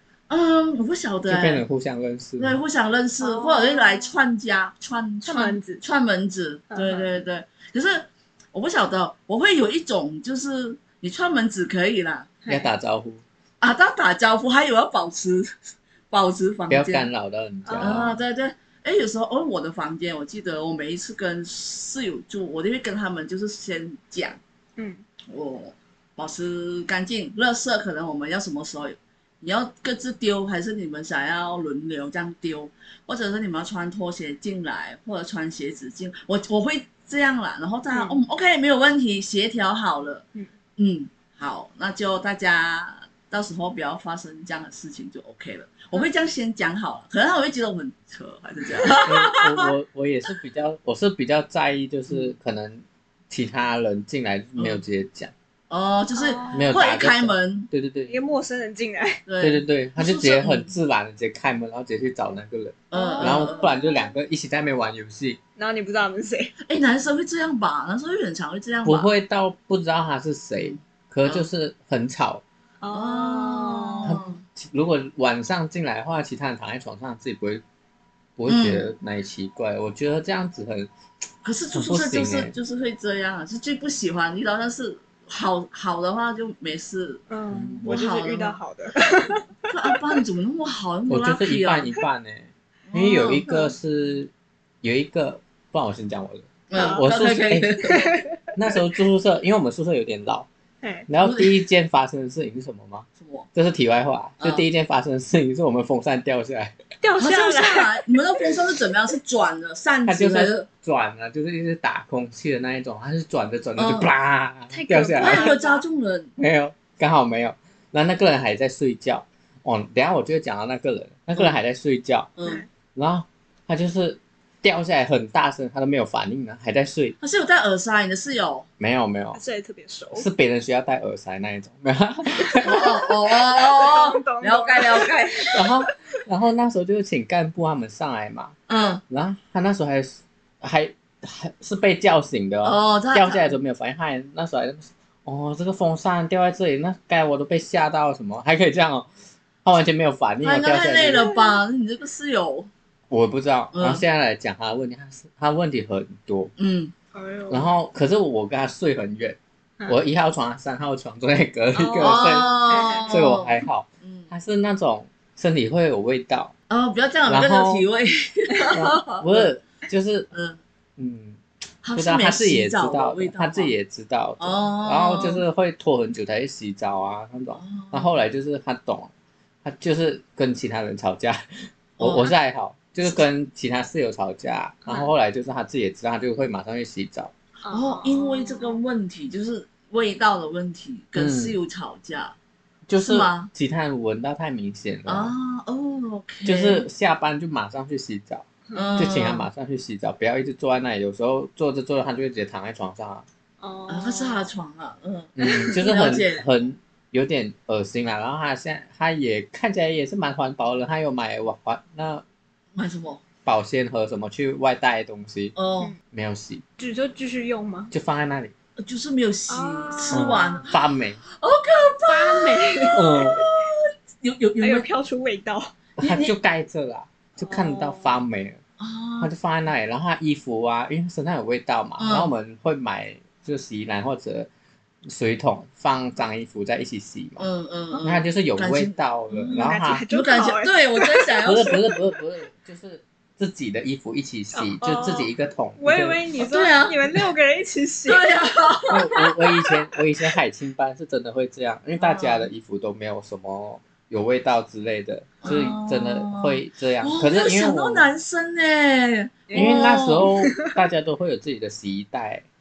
嗯，我不晓就得、变欸成，互相认识。对，互相认识，哦或者是来串家串串门子串门子。嗯对对对，可是我不晓得，我会有一种就是你串门子可以啦，要打招呼，啊，当打招呼还有要保持 保持房不要间干扰到人啊，家。对对。哎，有时候哦，我的房间，我记得我每一次跟室友住，我都会跟他们就是先讲。嗯我保持干净，垃圾可能我们要什么时候，你要各自丢，还是你们想要轮流这样丢，或者是你们要穿拖鞋进来，或者穿鞋子进，我我会这样啦，然后大家嗯嗯 OK 没有问题，协调好了，嗯嗯好，那就大家到时候不要发生这样的事情就 OK 了，我会这样先讲好了，可能他们会觉得我很扯还是这 样，我 我我我也是比较，我是比较在意，就是嗯可能其他人进来没有直接讲，哦、就是哦没有或者打一个开手，门，对对一对。个陌生人进来，对对对对，他就直接宿舍很自然的直接开门，然后直接去找那个人，嗯，嗯然后嗯不然就两个一起在那边玩游戏，然后你不知道他们是谁，哎，男生会这样吧？男生会很常会这样吧？不会到不知道他是谁，可就是很吵。嗯哦，哦，其如果晚上进来的话，其他人躺在床上，自己不会不会觉嗯得哪里奇怪。我觉得这样子很可是住宿舍就不行是欸就是会这样，啊，是最不喜欢遇到。但是好好的话就没事。嗯嗯，我就是遇到好的，说阿爸你怎么那么好，那么我觉得 lucky 一啊半？一半欸呢、因为有一个是有一个，不然我先讲我的。嗯，我可宿以舍、可以可以欸 那时候住宿舍，因为我们宿舍有点老，哎，然后第一件发生的事情是什么吗？什么？这是题外话，嗯就第一件发生的事情是我们风扇掉下来，掉好下像下啊来，来，你们的风扇是怎么样？是转的扇它就子还是是？转啊，就是一直打空气的那一种，它是转着转着就嗯啪太可掉下怕它有来了，没有扎中人？没有，刚好没有。然后那个人还在睡觉，哦，等一下我就会讲到那个人，那个人还在睡觉，嗯然后他就是掉下来很大声，他都没有反应啊呢，还在睡。可是有戴耳塞，你的室友？没有没有他，睡得特别熟。是别人需要戴耳塞那一种。 哦哦哦哦懂懂哦，了解了解。然后然后那时候就是请干部他们上来嘛，嗯，然后他那时候还还还是被叫醒的哦，他掉下来都没有反应，还那时候还哦，这个风扇掉在这里，那该我都被吓到什么，还可以这样哦，他完全没有反应，啊他应该掉下太来累就了吧？你这个室友，我不知道。嗯然后现在来讲他的问题，他是他问题很多，嗯，哎呦然后可是我跟他睡很远，嗯我一号床、三号床坐在隔壁跟我睡，哦，所以我还好。嗯，他是那种身体会有味道，哦，不要这样，不要这然样后体味。然 后不是就是嗯，嗯，他不是知道没他自己洗也知澡的道味的，道他自己吗也知道的。哦，然后就是会拖很久才去洗澡啊那种。那后来就是他懂，他就是跟其他人吵架，我、哦我是还好，就是跟其他室友吵架，嗯然后后来就是他自己也知道，他就会马上去洗澡。然哦哦后哦因为这个问题，就是味道的问题，跟室友吵架就是吗其他人闻到太明显了，啊。哦，OK，嗯就是下班就马上去洗澡，嗯就请他马上去洗澡，不要一直坐在那里。有时候坐着坐着他就会直接躺在床上啊，哦啊，他是他的床啊，嗯，嗯，就是了解很很。有点恶心啦，然后他现在他也看起来也是蛮环保的，他有买环环那买什么？保鲜盒什么去外带的东西，哦，没有洗，只就继续用吗？就放在那里，嗯就是没有洗，啊吃完发霉。发霉， 嗯，有有有还没有有飘出味道。它就盖着啦，就看得到发霉了，它啊？就放在那里。然后它衣服啊，因为身上有味道嘛，嗯然后我们会买就洗衣篮或者水桶放脏衣服在一起洗嘛，嗯嗯嗯，那它就是有味道了。嗯然后感觉它我感觉，对我真想要不是说，不是不是不是，就是自己的衣服一起洗，哦就自己一个桶。我以一个为你说对啊你们六个人一起洗，啊对啊呀，我我我以前我以前海青班是真的会这样，因为大家的衣服都没有什么有味道之类的，哦所以真的会这样。哦可没有是因为想我到男生欸呢，因为那时候 大家都会有自己的洗衣袋，